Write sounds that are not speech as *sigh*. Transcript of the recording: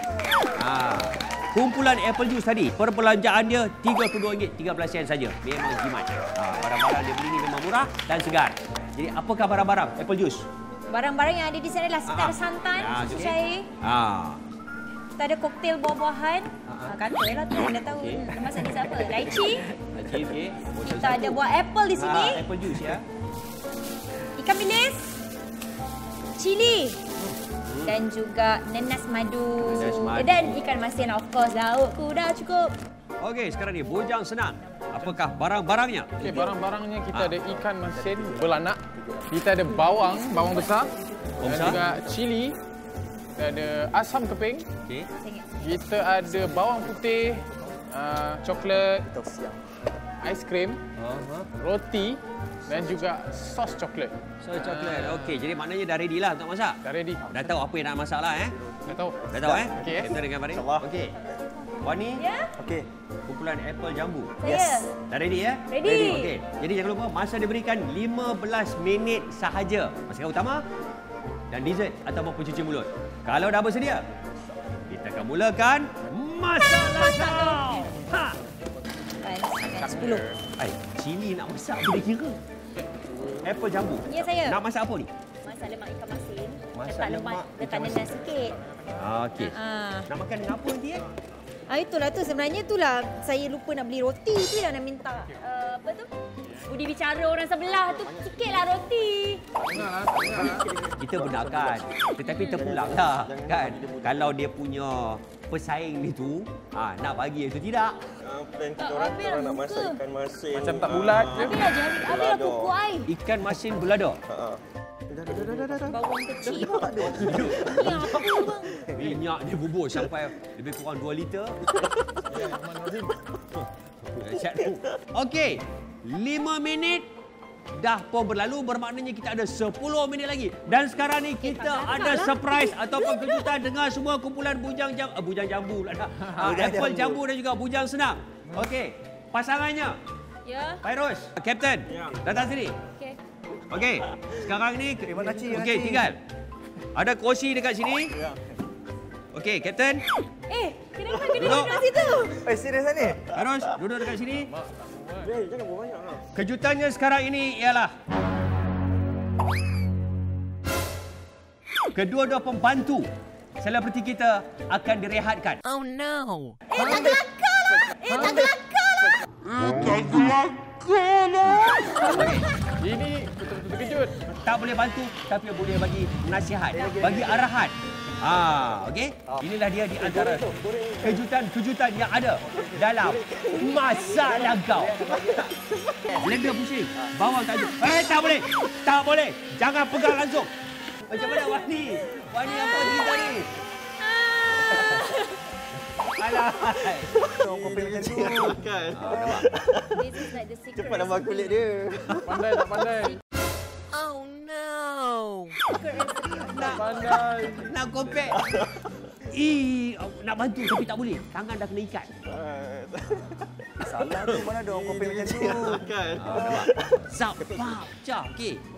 Ha, kumpulan Apple Juice tadi, perbelanjaan dia RM32, 13 sen saja. Memang jimat. Ha, barang-barang dia beli ni memang murah dan segar. Jadi apakah barang-barang Apple Juice? Barang-barang yang ada di sana adalah kita Ah. ada santan, Ah, susu okey. cair, Ah, kita ada koktail buah-buahan. Ah, kata lah tu, anda tahu Okey. masak ni siapa. Lychee, Okey, okey. Botol kita ada buah apple di sini, Ah, apple juice ya. ikan bilis, cili dan juga nenas madu. Nenas madu. Dan ikan masin of course laukku dah cukup. Okey, sekarang ni bujang senang. Apakah barang-barangnya? Okey, barang-barangnya kita ada ikan masin belanak. Kita ada bawang, bawang besar. Bawang dan besar. juga cili. Kita ada asam keping. Okey. Kita ada bawang putih, uh, coklat, Kita siang. aiskrim, Uh-huh. roti dan juga sos coklat. So, coklat. Okey, jadi maknanya dah ready lah untuk masak. Dah ready. Dah tahu apa yang nak masak lah eh. Dah tahu? Dah tahu eh? Okey, eh? Kita dengan Farid. Okey. Wani, Ya, Okey. kumpulan apple jambu. saya. Dah ready ya? Ready. Okey. Jadi jangan lupa masa diberikan 15 minit sahaja. Masakan utama dan dessert ataupun pencuci mulut. Kalau dah bersedia, kita akan mulakan masalah *laughs* kau. Ha. Kan, 10. Ai, cili nak masak boleh kira. Apple jambu. Ya, saya. Nak masak apa ni? masak lemak ikan masin. Masak letak lemak, lemak letak ikan nenda sikit. Ah, Okey. Ah. Nak makan dengan apa nanti eh? Ah itulah tu sebenarnya itulah saya lupa nak beli roti tu yang nak minta uh, apa tu? Budi bicara orang sebelah tu sikitlah roti. Kita benarkan. Tetapi terpulanglah kan. Kalau dia punya pesaing ni tu ah nak bagi itu tidak. Uh, plan kita Tak, orang, kita orang lah nak masak ikan masin. Macam tak bulat je. Habis lah jadi habis lah Balado. kuku ai. Ikan masin belada. Ha. Bawang kecil. Ni apa bang? Minyak dia bubur sampai lebih kurang 2 liter. *laughs* Okey. 5 minit dah pun berlalu bermaknanya kita ada 10 minit lagi. Dan sekarang ni kita ada surprise ataupun kejutan dengan semua kumpulan bujang jam uh, bujang jambu pula dah. *laughs* Uh, apple jambu. jambu dan juga bujang senang. Okey. Pasangannya Ya. Fairuz, Captain. Ya. Datang sini. Okey. Sekarang ni Eh, Okey, tinggal. Ada kursi dekat sini. Ya. Okey, Captain. Eh, kenapa kena Duduk. duduk situ? Eh, serius ni? Fairuz, duduk dekat sini. Eh, jangan buat banyak lah. Kejutannya sekarang ini ialah kedua-dua pembantu selebriti kita akan direhatkan. Eh, tak kelakar lah. Eh, tak kelakar lah. Ini betul-betul terkejut. Tak boleh bantu tapi boleh bagi nasihat, bagi arahan. Ah, okey. Inilah dia di antara kejutan-kejutan yang ada dalam Masak Lagau. Blender pusing, bawang tak ada. Eh, tak boleh. Tak boleh. Jangan pegang langsung. Macam mana Wani? Wani apa kita ni? *laughs* Alah. Kopi macam tu. Kan. This is like the secret. Cepat nama kulit dia. Pandai tak pandai? Tak pandai. Nak kopek. *laughs* Ih, nak bantu tapi tak boleh. Tangan dah kena ikat. Salah tu mana ada orang kopi macam tu. Kan. Zap, pap, cah. Okey.